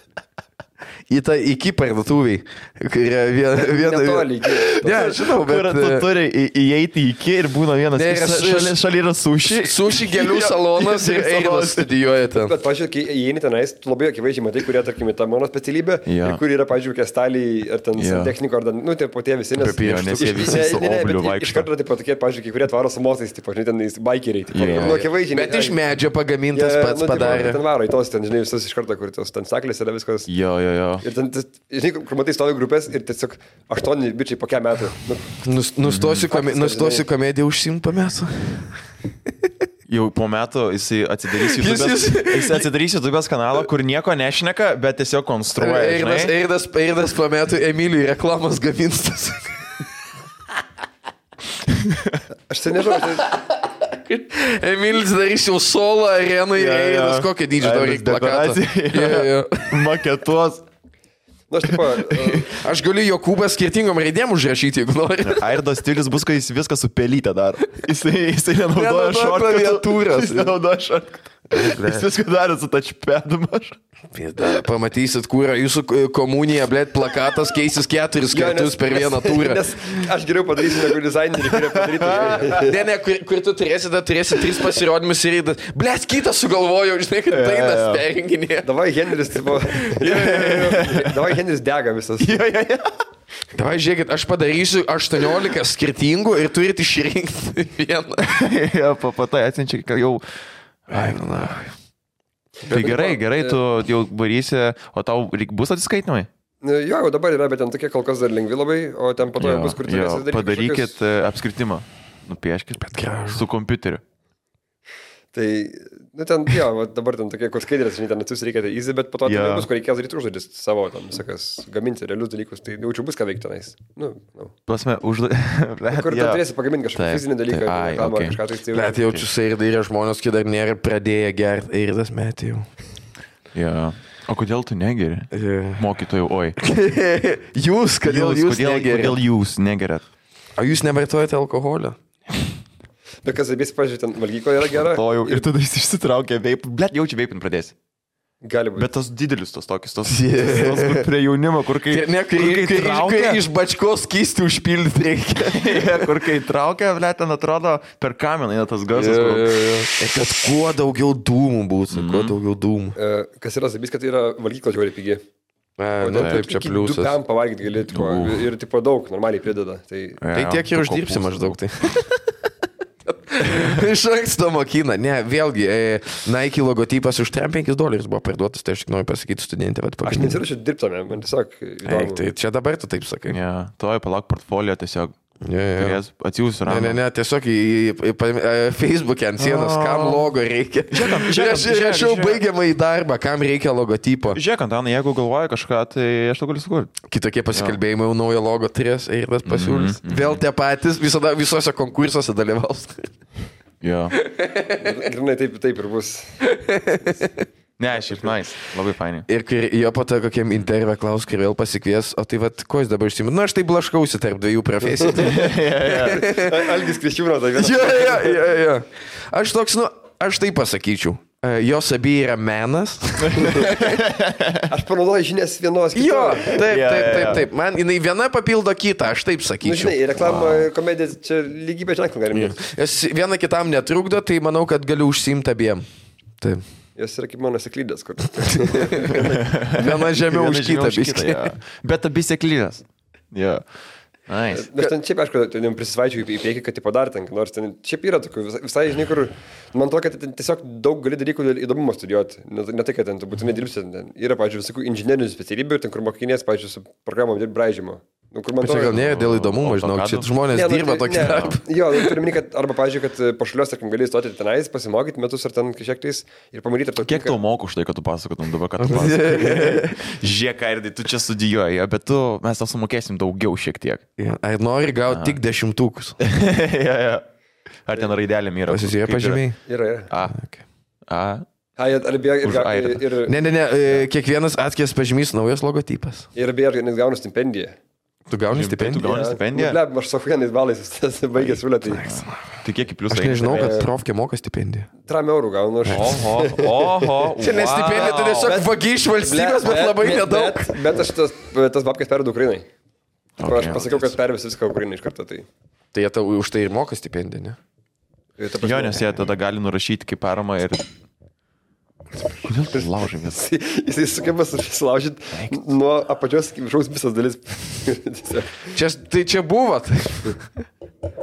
Į tą iki parduotuviai, kur yra viena... viena Netoli, iki- Ne, žinau, Kur bet... e, tu turi į- įeiti iki ir būna vienas. Ne, ir Sa- esu- Šalia šalia yra suši. Suši gėlių salonas ir eilės studijuoja ten. Nu, Bet, pažiūrėk, kai įeini tenais, tu labai akivaizdžiai matai, kurie, tarkim, ta mano specialybė, Jo. ir kur yra, pažiūrėk, kestaliai, ar Jo. ten yeah. techniko, ar, ten, nu, tie patie visi, nes... Apie- Jo, nes jie visi su ne, ne, bet obliu i- Iš vaikšto. karto, tai patikėt, pažiūrėk, kai kurie atvaro su mosais, tai pažiūrėk, ten jis bikeriai, tai Jo. yeah. nu, akivaizdžiai. Bet iš medžio jie, pagamintas pats nu, tipo, padarė. Ten varo į tos, ten, žinai, visas iš karto, kur tos ten saklės yra viskas. Jo, jo, jo. Ir ten, tas- žinai, kur matai stovi grupės ir tiesiog aštuoni bičiai po kiek metų. Nu, Nus- Nustosiu komi- Faktas, nustosiu žinai. komediją užsimt pamėsą. Jau po metų jisai atsidarys Jis- YouTube'ės, jis, jis- jis... Jis atsidarys YouTube'ės kanalą, kur nieko nešneka, bet tiesiog konstruoja. Eirdas, žinai. Eirdas, Eirdas pamėtų Emilijui reklamos gaminstas. aš tai nežinau, aš Emilis darys jau solo arenai ir Jo, jo. Eirdas kokio dydžio tau Eirdas reikia plakatą. dekoracijai. Jo, jo. Maketuos. tai... Nu, aš tipo... e, Aš galiu Jokūbą skirtingom raidėm užrašyti, jeigu nori. Airdos stilius bus, kai jis viską su pelytė daro. Jisai, jisai nenaudoja Nenaudoja šortkatų. klaviatūros. Jis nenaudoja šortkatų. Jis viską darė su tačpedu maž. Pizda, Pamatysit, kur yra jūsų e, komunija, blėt, plakatas keisis keturis Jo, nes- kartus per vieną turą. Nes aš geriau padarysiu negu dizaineriai, kurie padarytų. žinai. Ne, ne, kur, kur tu turėsi, tada turėsi tris pasirodymus ir įdas. Blėt, kitas sugalvojau, žinai, kad dainas jo. perrenginė. Davai Henris, tipo. Davai Henris dega visas. Davai, žiūrėkit, aš padarysiu 18 skirtingų ir turit išrinkti vieną. Ja, papatai atsiunčia, kad jau. nu, Ai, na. Tai gerai, gerai, tu jau varysi, o tau lyg bus atsiskaitimai. Nu, Jo, jau dabar yra, bet ten tokie kol kas dar lengvi labai, o ten po to jau Jo, bus kur jo, turėsi daryti. Padarykit kažkokius- e, apskritimą. Nupieškit. Bet gražu. Su kompiuteriu. Tai, nu ten, jo, va, dabar ten tokie, kur skaidrės, žinai, ten atsius reikia tai įsi, bet po to Jo. yeah. bus, kur reikės daryti užduotis savo, tam, sakas, gaminti realius dalykus, tai jaučiu bus ką veikti tenais. Nu, nu. Plasme, užduotė. Kur yeah. turėsi pagaminti kažkokį Taip, fizinį dalyką, taip, ai, reklamą, okei. kažką tai tai Net jaučiu, sairdai yra žmonės, kai dar nėra pradėję gerti. Eirdas metė jau. Ja. O kodėl tu negeri? E. Mokytojų, oi. jūs, kodėl jūs, jūs kodėl, negeriat? kodėl jūs negerat? O jūs nevartojate alkoholio? Bet kas abys, pažiūrėjau, ten valgykloje yra gera. To jau ir tada jis išsitraukė veip. Blet, jaučiu veipin pradės. Gali būti. Bet tas didelis tos tokius, tos, tos kur prie jaunimo, kur kai... Ir ne, kai, kur kai, kai, traukia. kai iš bačkos kisti užpildyti reikia. kur kai traukia, ble, ten atrodo per kaminą eina tas garsas. kur- Ir kad E, kuo daugiau dūmų būtų, kuo Mhm. daugiau dūmų. Bet... Kas yra abys, kad tai yra valgykla žiauriai pigi. E, O nu, ten taip, čia iki pliusas. Du pem pavalgyti gali, tipo, Uf. ir tipo daug, normaliai prideda. Tai... Jo, Tai tiek ir to uždirbsi kopūstų. maždaug. Tai. Iš anksto mokina, ne, vėlgi, e, Nike logotipas už 3-5 dolerius buvo parduotas, tai aš tik noriu pasakyti studentė, bet Aš pakankamai. nesirašiau dirbtame, man tiesiog Eik, įdomu. tai čia dabar tu taip sakai. Ne, toj palauk portfolio tiesiog. Jo, jo, jo. Atsiųsiu Ne, ne, ranką. ne, tiesiog į, į, į, paim- e, Facebook'e ant sienos, kam logo reikia. Žiūrėkam, Ir Aš žiūrėkam, rašiau žiūrėkam. baigiamą į darbą, kam reikia logotipo. Žiūrėk, Antanai, jeigu galvoji kažką, tai aš to galiu sukurti. Kitokie pasikalbėjimai jau naujo logo turės ir Mhm, tas pasiūlys. Vėl tie patys, visada visose konkursuose dalyvaus. Jo. Grinai taip, taip ir bus. Ne, šiaip nice, labai fainai. Ir kai jo po to kokiam intervė klaus, kai vėl pasikvies, o tai vad, ko jis dabar išsimina? Na, aš tai blaškausi tarp dviejų profesijų. Al- Algis Kriščiūnas, tai vienas. jo, jo, jo, jo. Aš toks, nu, aš tai pasakyčiau. E, Jos abi yra menas. Aš panaudoju žinias vienos. kitos. Jo, Jo, taip, taip, jo, taip, jo. taip. Man jinai viena papildo kitą, aš taip Nu, sakyčiau. žinai, reklama ir komedija čia lygybė ženklą galime. Jos viena kitam netrukdo, tai manau, kad galiu užsimti abiem. Taip. Jos yra kaip mano seklydės, kur. Viena žemiau Viena už kitą. žemiau už biškį. jo. Bet abi sėklyras. Jo. Nice. Nes ten šiaip, aišku, ten prisisvaičiu į priekį, kad tipo dar ten, nors ten šiaip yra tokių, visai- visai, žinai, kur, man atrodo, kad ten tiesiog daug gali dalykų dėl įdomumo studijuoti. Ne, ne tai, kad ten tu būtinai dirbsi, ten yra, pavyzdžiui, visokių inžinerinių specialybių, ten, kur mokinės, pavyzdžiui, su programom dirbi braižymo. Nu, kur man Bet čia gal ne dėl įdomumo, žinau, čia Avokado? žmonės Ne, nu, dirba tai- tokį ne. darbą. Jo, nu, turiu minėti, kad arba, pavyzdžiui, kad e, po šalios, tarkim, gali stoti tenais, pasimokyti metus ar ten kažkiek tais ir pamatyti, ar Kiek tau moku už tai, kad tu pasakotum dabar, kad tu pasakotum? Žiūrėk, Airdai, tu čia studijuoji, jo, bet tu, mes tau sumokėsim daugiau šiek tiek. Jo, Ar nori gauti tik dešimtukus? jo, jo. Ar ten raidelėm yra? Pasisėjo Kaip yra? pažymiai. Yra, yra. A. Okay. A. A, jie ar bėga ir, Už ga- airą. ir, Ne, ne, ne, e, kiekvienas atskiras pažymys naujas logotipas. ir bėga, nes gaunu stipendiją. Tu gauni Tu stipendiją? gauni stipendiją? Ne, aš su vienais balais baigęs siūlyti. Tai kiek į pliusą? Aš nežinau, kad trofkė moka stipendiją. 3 eurų gaunu už. Oho, oho. tai vagi iš Bet, bet aš tas, tas babkas perdu Ukrainai. Okay, aš Okay. pasakiau, kad pervės viską Ukrainai iš karto. Tai, Tai jie tau už tai ir moka stipendiją, ne? tai, ta Jo, prasme, nes jie tada gali nurašyti kaip parama ir... Kodėl tu laužėmės? Tai Jisai sugeba susilaužyti nuo apačios iki viršaus visas dalis. Tiesiog. Čia, tai čia buvot.